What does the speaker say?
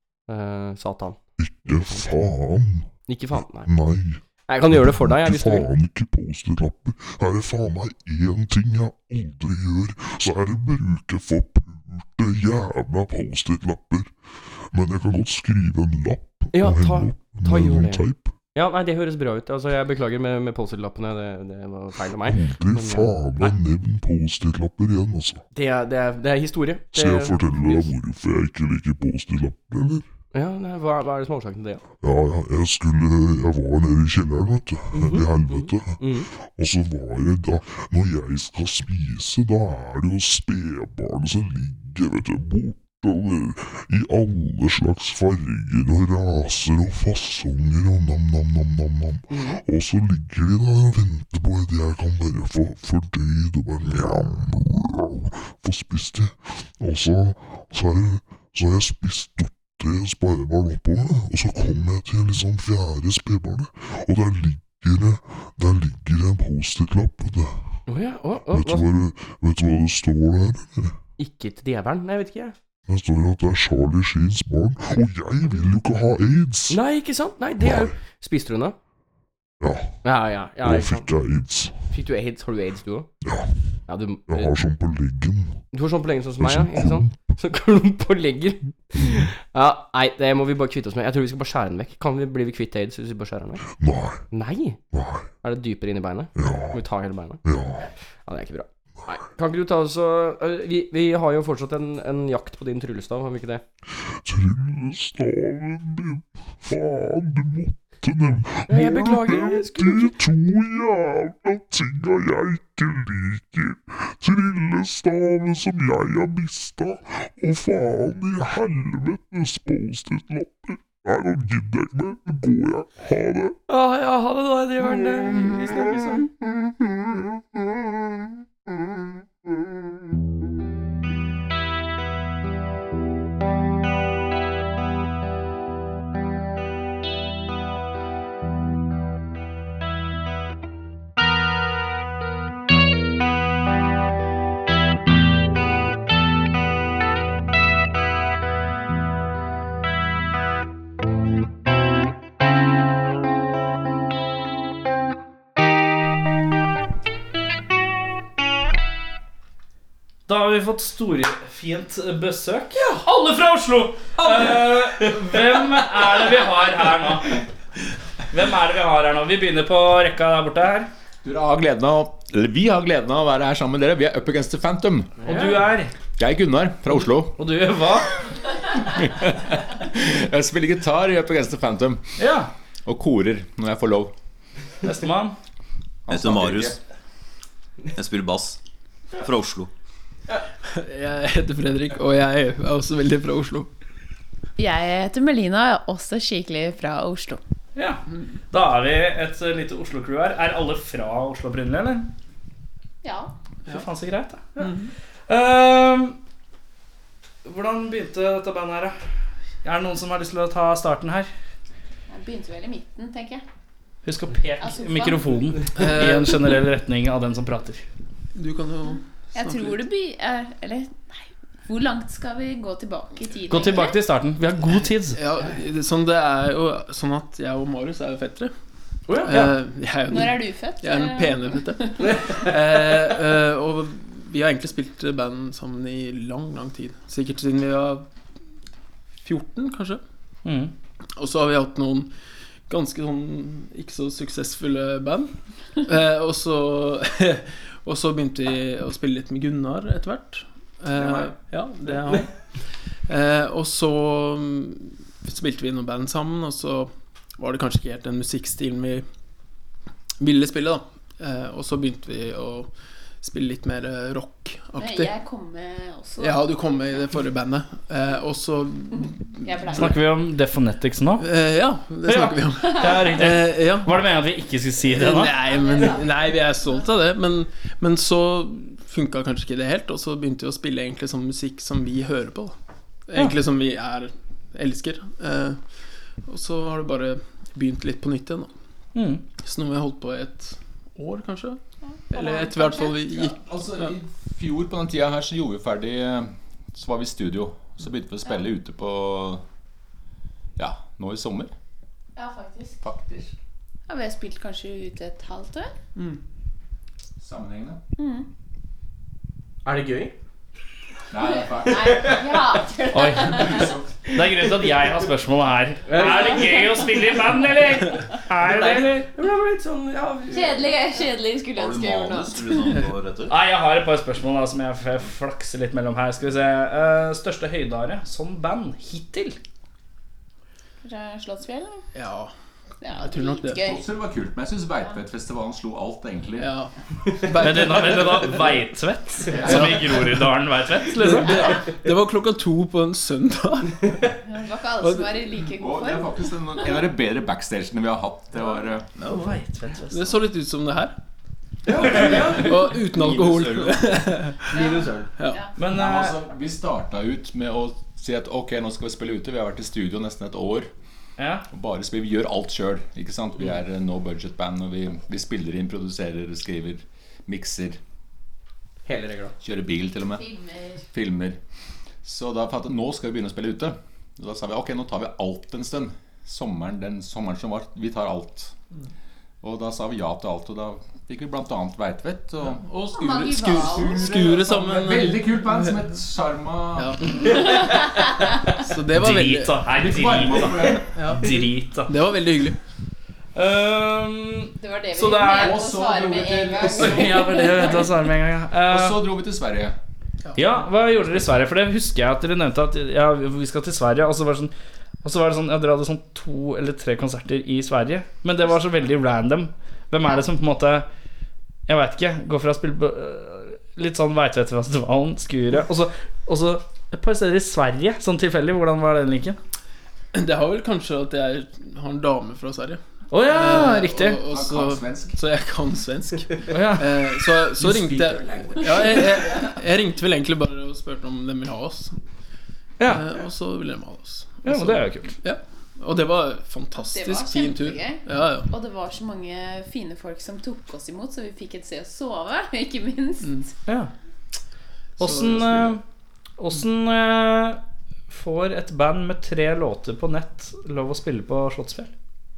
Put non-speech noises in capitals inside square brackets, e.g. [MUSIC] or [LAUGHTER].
eh, Satan. Ikke faen. Ikke faen, nei. Nei. Jeg kan gjøre det for deg, jeg, hvis du vil. Faen ikke Post-It-lapper. Er det faen meg én ting jeg aldri gjør, så er det bruke forpulte jævla Post-It-lapper. Men jeg kan godt skrive en lapp Ja, og ta- henge opp ta med gjør noe det. teip. Ja, nei, det høres bra ut. Altså, jeg beklager med, med Post-It-lappene, det, det var feil av meg. eh, Aldri faen meg nevn Post-It-lapper igjen, altså. Det er, det er, det er historie. Det, Skal jeg fortelle deg hvorfor jeg ikke liker Post-It-lapper, eller? ja, nei, hva, hva er det som er årsaken til det? da? Ja, ja, jeg skulle Jeg var nede i kjelleren, vet du. I helvete. Mhm. Og så var jeg da Når jeg skal spise, da er det jo spedbarnet som ligger, vet du, bortover i alle slags farger og raser og fasonger og nam-nam-nam-nam. Og så ligger de der og venter på at jeg kan bare få fordøyd og bare mjau, mjau, få spist det. Og så, så, er det, så har jeg spist tre spedbarn oppover, og så kommer jeg til liksom fjerde spedbarnet, og der ligger det der ligger det en Post-It-lapp. Vet, du. Å ja, å, å, vet, du hva hva? det- vet du hva det står der? Ikke til djevelen? Nei, jeg vet ikke, jeg. Det står at det er Charlie Sheens barn, og jeg vil jo ikke ha aids! Nei, ikke sant? Nei, det er jo Spiste du den, da? Ja, Ja, ja. ja da ikke sant. fikk jeg aids. Fikk du aids? Har du aids, du òg? Ja. ja du, Jeg har sånn på leggen. du har sånn på leggen sånn som Det meg, er sånn ja? Ikke sant? Så klump på leggen. Ja, nei, det må vi bare kvitte oss med. Jeg tror vi skal bare skjære den vekk. Kan vi Blir vi kvitt aids hvis vi bare skjærer den vekk? Nei, Nei! nei, Er det dypere inni beinet? ja, Må vi ta hele beinet? ja. Ja, det er ikke bra. Nei. Kan ikke du ta oss og øh, vi, vi har jo fortsatt en, en jakt på din tryllestav, har vi ikke det? Tryllestaven min, faen, du måtte nevne Ja, jeg beklager, jeg skulle De to jævla tinga jeg ikke liker. Tryllestaven som jeg har mista, og faen i helvetes Post-It-lapper. Nei, nå gidder jeg ikke mer. Nå går jeg. Ha det. Ja, ja, ha det, da, djevelen. Vi snakkes om. Da har vi fått storfint besøk. Alle fra Oslo! Eh, hvem er det vi har her nå? Hvem er det vi har her nå? Vi begynner på rekka der borte her. Dere har gleden av, eller vi har gleden av å være her sammen med dere. Vi er up against the phantom. Og du er Jeg er Gunnar fra Oslo. Og du gjør hva? [LAUGHS] Jeg spiller gitar i up against the phantom Ja. og korer når jeg får lov. Nestemann. Jeg heter Marius. Jeg spiller bass. Fra Oslo. Jeg heter Fredrik, og jeg er også veldig fra Oslo. Jeg heter Melina, og jeg er også skikkelig fra Oslo. Ja. Da er vi et eh, lite Oslo-crew her. Er alle fra Oslo opprinnelig, eller? Ja. Fy faen, så greit, da. Ja. Mhm. Ehm, hvordan begynte dette bandet her, da? Er det noen som har lyst til å ta starten her? Jeg begynte vel i midten, tenker jeg. Husk å peke Altså, faen. mikrofonen Eh. i en generell retning av den som prater. Du kan jo Jeg tror det blir er- Eller nei, hvor langt skal vi gå tilbake i tid? Gå tilbake til starten. Vi har god tid. Ja, det- sånn det er jo sånn at jeg og Marius er jo fettere. Eh, Jeg er jo Når den, er du født? jeg er den pene [LAUGHS] fette. Eh, eh, og vi har egentlig spilt band sammen i lang, lang tid. Sikkert siden vi var 14, kanskje. Mm. Og så har vi hatt noen ganske sånn ikke så suksessfulle band. Eh, og, så, [LAUGHS] og så begynte vi å spille litt med Gunnar etter hvert. Eh, ja, det er han. Eh, og så mm, spilte vi noen band sammen, og så var det kanskje ikke helt den musikkstilen vi ville spille, da. Eh, og så begynte vi å spille litt mer eh, Men rockaktig. Jeg kom med også. Ja, du kom med i det forrige bandet. Eh, og så Jeg ble Snakker vi om Defonetics nå? eh, Ja, det Ja. snakker vi om. Ja, riktig. [LAUGHS] Eh, ja. Var det meningen at vi ikke skulle si det nå? Nei, men, nei, vi er stolt av det, men, men så funka kanskje ikke det helt. Og så begynte vi å spille egentlig sånn musikk som vi hører på. Da. Egentlig som vi er elsker. Eh, og så har det bare begynt litt på nytt igjen. Da. Mm. Så nå har vi holdt på i et år, kanskje. Eller halvannet, et, i hvert fall vi gikk Altså, I fjor på den tida her så gjorde vi ferdig eh, Så var vi i studio. Så begynte vi å spille ute på Ja, nå i sommer. Ja, faktisk. Faktisk. Ja, vi har spilt kanskje ute et halvt år. Sammenhengende. Er det gøy? Nei, det er fælt. Nei, jeg hater det. Oi. Det er grunnen til at jeg har spørsmål her. Er det gøy å spille i band, eller? Er det, eller? Men det var litt sånn, ja vi... Kjedelig, kjedelig skulle jeg Har du ønske jeg gjorde noe. manus? Tror du noen går etter? Nei, jeg har et par spørsmål da, som jeg f- flakser litt mellom her. Skal vi se. Eh, største høydare som band hittil? Fra Slottsfjell? eller? Ja. Ja, Jeg tror nok det. dritgøy. Også det var kult, men jeg syns Veitvetfestivalen slo alt, egentlig. ja. Vet du da, vet du da Veitvet? Som i Groruddalen Veitvet, liksom? Det, det var klokka to på en søndag. Det var ikke alle som var i like god Og det er form. faktisk en, en av de bedre backstagene vi har hatt. Det var eh, Det så litt ut som det her. [LAUGHS] Og uten alkohol. Men Nei, men eh, altså, vi starta ut med å si at ok, nå skal vi spille ute. Vi har vært i studio nesten et år. ja. Og bare spiller, Vi gjør alt sjøl. Vi er eh, no budget band, og vi, vi spiller inn, produserer, skriver, mikser. Hele regla. Kjører bil, til og med. Filmer. Filmer. Så da fant jeg nå skal vi begynne å spille ute. Og da sa vi ok, nå tar vi alt en stund. Sommeren, den sommeren som var. Vi tar alt. Og da sa vi ja til alt, og da fikk vi bl.a. Veitvet. Og Og Mange skure, valg. skure, skure sammen. Veldig kult band som het Sjarma [LAUGHS] Ja. Så det var Drit, veldig da. Nei, drit, da. Drit, da. Det var veldig hyggelig. Ehm, Det var det vi Så det er- mente Og å så svare dro vi med til- en gang. [LAUGHS] ja, det var det jeg vet å svare med en gang. ja. Og Eh, så dro vi til Sverige. ja, hva gjorde dere i Sverige? For det husker jeg at dere nevnte at ja, vi skal til Sverige. Og så var det sånn og så var det sånn, ja, Dere hadde sånn to eller tre konserter i Sverige. Men det var så veldig random. Hvem er det som på en måte Jeg veit ikke. Går fra å spille på, øh, litt sånn Veitvetfestivalen, Skuret og så, og så et par steder i Sverige. Sånn tilfeldig. Hvordan var den linken? Det har vel kanskje at jeg har en dame fra Sverige. Å ja, Eh, riktig. Han Og, og kan så, svensk. så jeg kan svensk. [LAUGHS] Å ja. Eh, Så, så ringte jeg ja, jeg, jeg, jeg ringte vel egentlig bare og spurte om de ville ha oss. Ja. Eh, Og så ville de ha oss. ja, men det er jo kult. Ja. Og det var Det var fantastisk fin tur. kjempegøy. Ja, ja. Og det var så mange fine folk som tok oss imot, så vi fikk et sted å sove, [LAUGHS] ikke minst. Ja. Åssen eh, Åssen eh, får et band med tre låter på nett lov å spille på Slottsfjell?